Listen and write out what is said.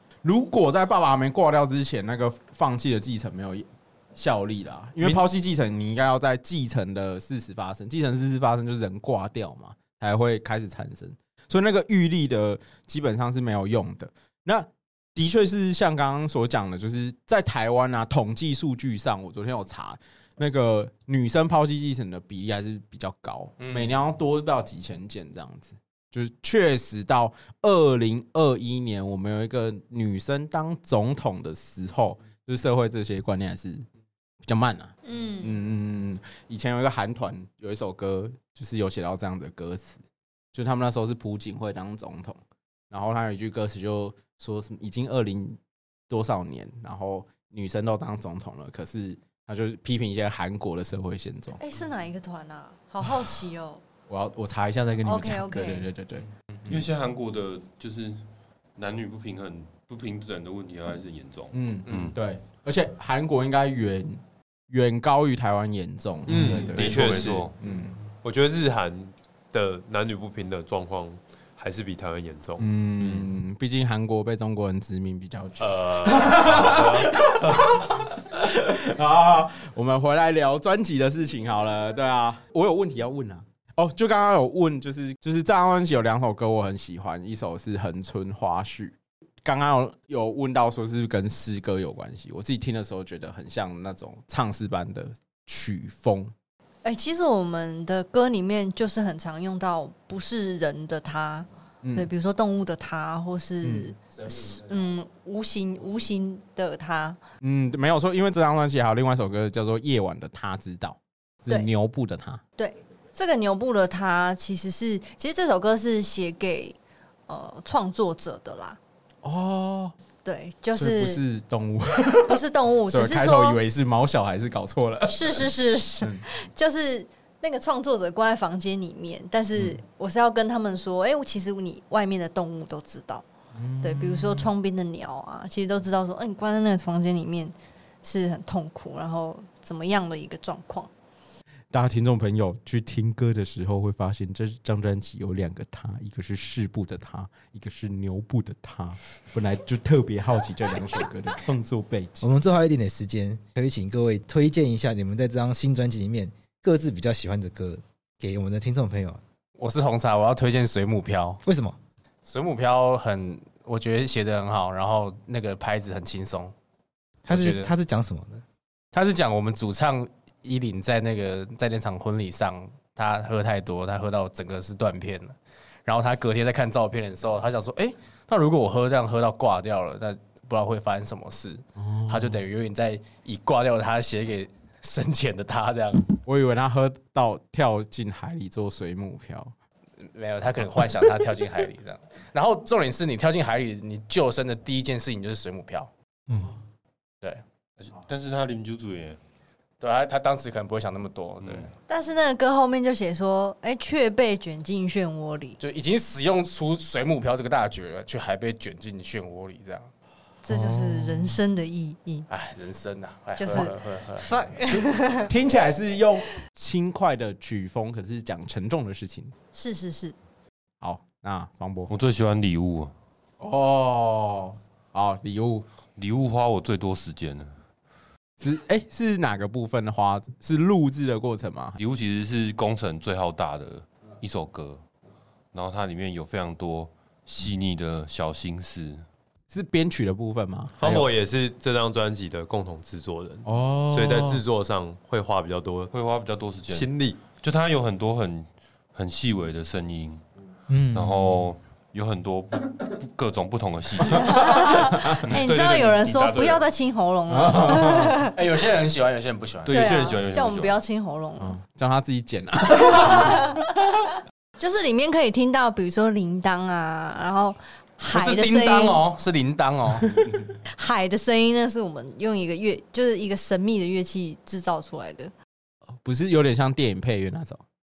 如果在爸爸还没挂掉之前，那个放弃的继承没有效力啦，因为明抛弃继承，你应该要在继承的事实发生，继承事实发生就是人挂掉嘛，才会开始产生，所以那个预立的基本上是没有用的。那的确是像刚刚所讲的，就是在台湾啊，统计数据上，我昨天有查，那个女生抛弃继承的比例还是比较高，每年要多到几千件这样子。就是确实到二零二一年，我们有一个女生当总统的时候，就是社会这些观念还是比较慢啊。嗯，嗯嗯嗯，以前有一个韩团有一首歌，就是有写到这样的歌词，就他们那时候是朴槿惠当总统，然后他有一句歌词就说什么已经二零多少年，然后女生都当总统了，可是他就是批评一些韩国的社会现状。哎，是哪一个团啊？好好奇哦。我要我查一下再跟你们讲。 OK，OK 对对对对对，因为现在韩国的就是男女不平衡不平等的问题还是很严重，嗯嗯嗯对，而且韩国应该远远高于台湾严重。嗯对对对的确是没错嗯我觉得日韩的男女不平等状况还是比台湾严重。嗯，毕竟韩国被中国人殖民比较 嗯久。呃， 好，我们回来聊专辑的事情好了。对啊，我有问题要问啊。哦，就刚刚有问，就是就是这张专辑有两首歌我很喜欢，一首是《恒春花絮》。刚刚有有问到说是不是跟诗歌有关系，我自己听的时候觉得很像那种唱诗班的曲风。哎，其实我们的歌里面就是很常用到不是人的他，嗯对，比如说动物的他，或是嗯嗯无形无形的他，嗯，没有错，因为这张专辑还有另外一首歌叫做《夜晚的他知道》，是对牛布的他。这个牛布的他其实是，其实这首歌是写给呃创作者的啦。哦，对，就所以不是是动物，不是动物，所以我只是开说头以为是猫小孩，是搞错 了。是是嗯是是，就是那个创作者关在房间里面，但嗯是我是要跟他们说，哎、我其实你外面的动物都知道，嗯对，比如说窗边的鸟啊，其实都知道说，哎、你关在那个房间里面是很痛苦，然后怎么样的一个状况。大家听众朋友去听歌的时候，会发现这张专辑有两个他，一个是士部的他，一个是牛部的他。本来就特别好奇这两首歌的创作背我景。们最后还有一点点时间，可以请各位推荐一下你们在这张新专辑里面各自比较喜欢的歌给我们的听众朋友。我是红茶，我要推荐水母漂。为什么？水母漂很，我觉得写的很好，然后那个拍子很轻松。他我觉是得他是讲什么的？他是讲我们主唱依林在那个在那场婚礼上，他喝太多，他喝到整个是断片了。然后他隔天在看照片的时候，他想说：“哎、那如果我喝这样喝到挂掉了，那不知道会发生什么事。他就等于有点在以挂掉的他写给生前的他这样， 我以为他喝到跳进海里做水母漂。没有，他可能幻想他跳进海里这样。然后重点是你跳进海里，你救生的第一件事情就是水母漂。但是他邻居组也对啊他，他当时可能不会想那么多，对，嗯但是那个歌后面就写说，哎、却被卷进漩涡里，就已经使用出水母漂这个大绝了，却还被卷进漩涡里这样。这哦就是人生的意义。哎，人生呐、啊，就是喝了 喝了呃喝了 fuck， 听起来是用轻快的曲风，可是讲沉重的事情。是是是，好，那方博我最喜欢礼物，哦，好礼物礼物花我最多时间了。是哎、是哪个部分的花？是录制的过程吗？礼物其实是工程最浩大的一首歌，然后它里面有非常多细腻的小心思。是编曲的部分吗？方还有博也是这张专辑的共同制作人，哦，所以在制作上会花比较多会花比较多时间，心力。就它有很多很很细微的声音，嗯然后有很多不不各种不同 的细节。哎、你 对知道对有人你说答对不了啊要再清喉咙了，啊哎、有些人很喜欢，有些人不喜欢。对，有些人喜欢，有些人啊叫我们不喜欢要清喉咙了。嗯，叫他自己剪啊。就是里面可以听到，比如说铃铛啊，然后不是海的叮声当音，哦，是铃铛哦。海的声音，那是我们用一个乐，就是一个神秘的乐器制造出来的。不是有点像电影配乐那种，